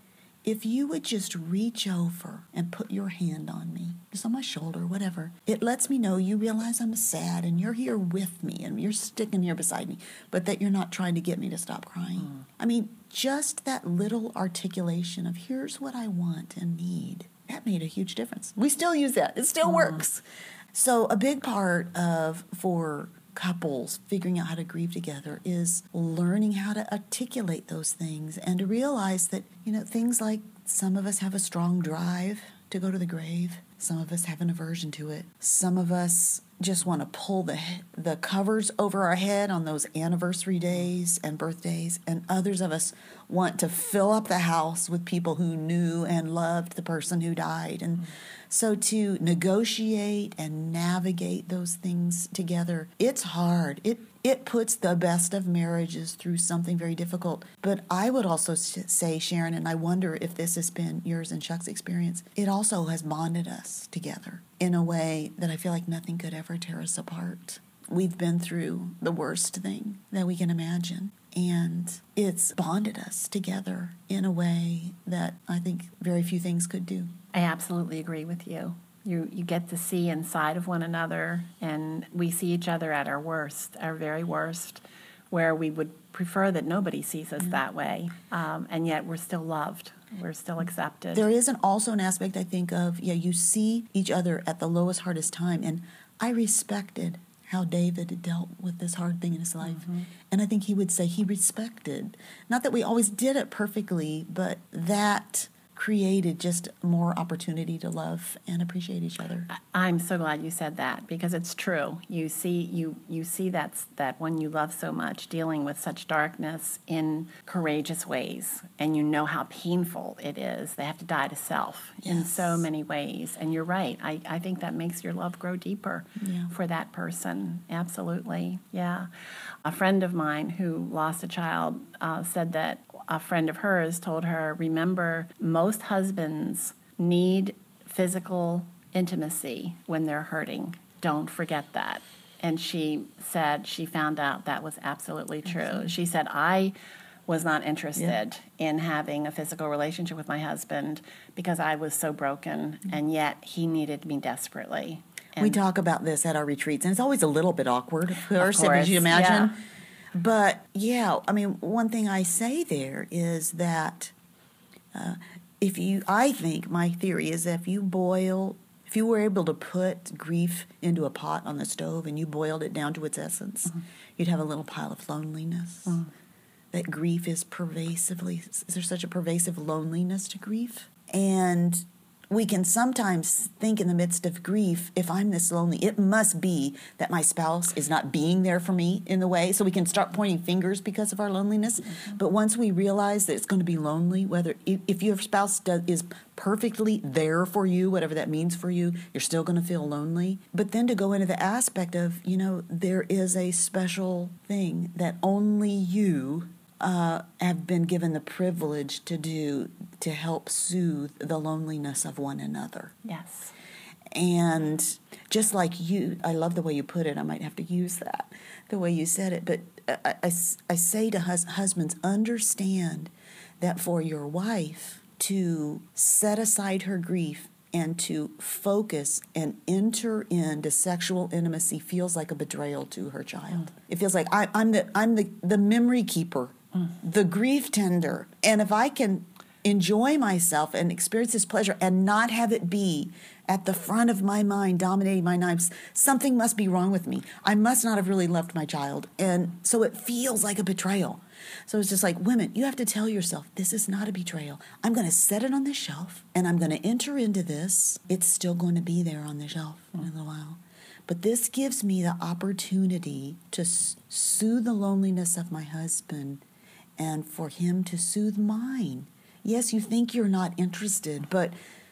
if you would just reach over and put your hand on me, just on my shoulder, whatever, it lets me know you realize I'm sad and you're here with me and you're sticking here beside me, but that you're not trying to get me to stop crying. Mm. I mean, just that little articulation of here's what I want and need, that made a huge difference. We still use that, it still mm. works. So, a big part of for couples figuring out how to grieve together is learning how to articulate those things and to realize that, you know, things like some of us have a strong drive to go to the grave. Some of us have an aversion to it. Some of us just want to pull the the covers over our head on those anniversary days and birthdays and others of us want to fill up the house with people who knew and loved the person who died and mm-hmm. So to negotiate and navigate those things together it's hard it it puts the best of marriages through something very difficult. But I would also say, Sharon, and I wonder if this has been yours and Chuck's experience, it also has bonded us together in a way that I feel like nothing could ever tear us apart. We've been through the worst thing that we can imagine. And it's bonded us together in a way that I think very few things could do. I absolutely agree with you. You you get to see inside of one another and we see each other at our worst our very worst where we would prefer that nobody sees us that way. Um, and yet we're still loved. We're still accepted. There is an also an aspect i think of yeah you see each other at the lowest hardest time and i respected how david dealt with this hard thing in his life mm-hmm. and i think he would say he respected not that we always did it perfectly but that created just more opportunity to love and appreciate each other. I'm so glad you said that because it's true. You see you you see that that one you love so much dealing with such darkness in courageous ways and you know how painful it is. They have to die to self yes. in so many ways. And you're right. I, I think that makes your love grow deeper yeah. for that person. Absolutely. Yeah. A friend of mine who lost a child uh, said that a friend of hers told her, Remember, most husbands need physical intimacy when they're hurting. Don't forget that. And she said she found out that was absolutely true. She said, I was not interested yeah. in having a physical relationship with my husband because I was so broken, mm-hmm. and yet he needed me desperately. And we talk about this at our retreats, and it's always a little bit awkward, of course, of course. you imagine. Yeah. But yeah, I mean, one thing I say there is that uh, if you, I think my theory is that if you boil, if you were able to put grief into a pot on the stove and you boiled it down to its essence, mm-hmm. you'd have a little pile of loneliness. Mm. That grief is pervasively, is there such a pervasive loneliness to grief? And we can sometimes think in the midst of grief, if I'm this lonely, it must be that my spouse is not being there for me in the way. So we can start pointing fingers because of our loneliness. Mm-hmm. But once we realize that it's going to be lonely, whether if your spouse does, is perfectly there for you, whatever that means for you, you're still going to feel lonely. But then to go into the aspect of, you know, there is a special thing that only you uh, have been given the privilege to do to help soothe the loneliness of one another. Yes. And just like you, I love the way you put it. I might have to use that, the way you said it. But I, I, I say to hus- husbands, understand that for your wife to set aside her grief and to focus and enter into sexual intimacy feels like a betrayal to her child. Mm. It feels like I, am the I'm the, the memory keeper the grief tender. And if I can enjoy myself and experience this pleasure and not have it be at the front of my mind, dominating my life, something must be wrong with me. I must not have really loved my child. And so it feels like a betrayal. So it's just like, women, you have to tell yourself, this is not a betrayal. I'm going to set it on the shelf and I'm going to enter into this. It's still going to be there on the shelf in a little while. But this gives me the opportunity to soothe the loneliness of my husband and for him to soothe mine. Yes, you think you're not interested, but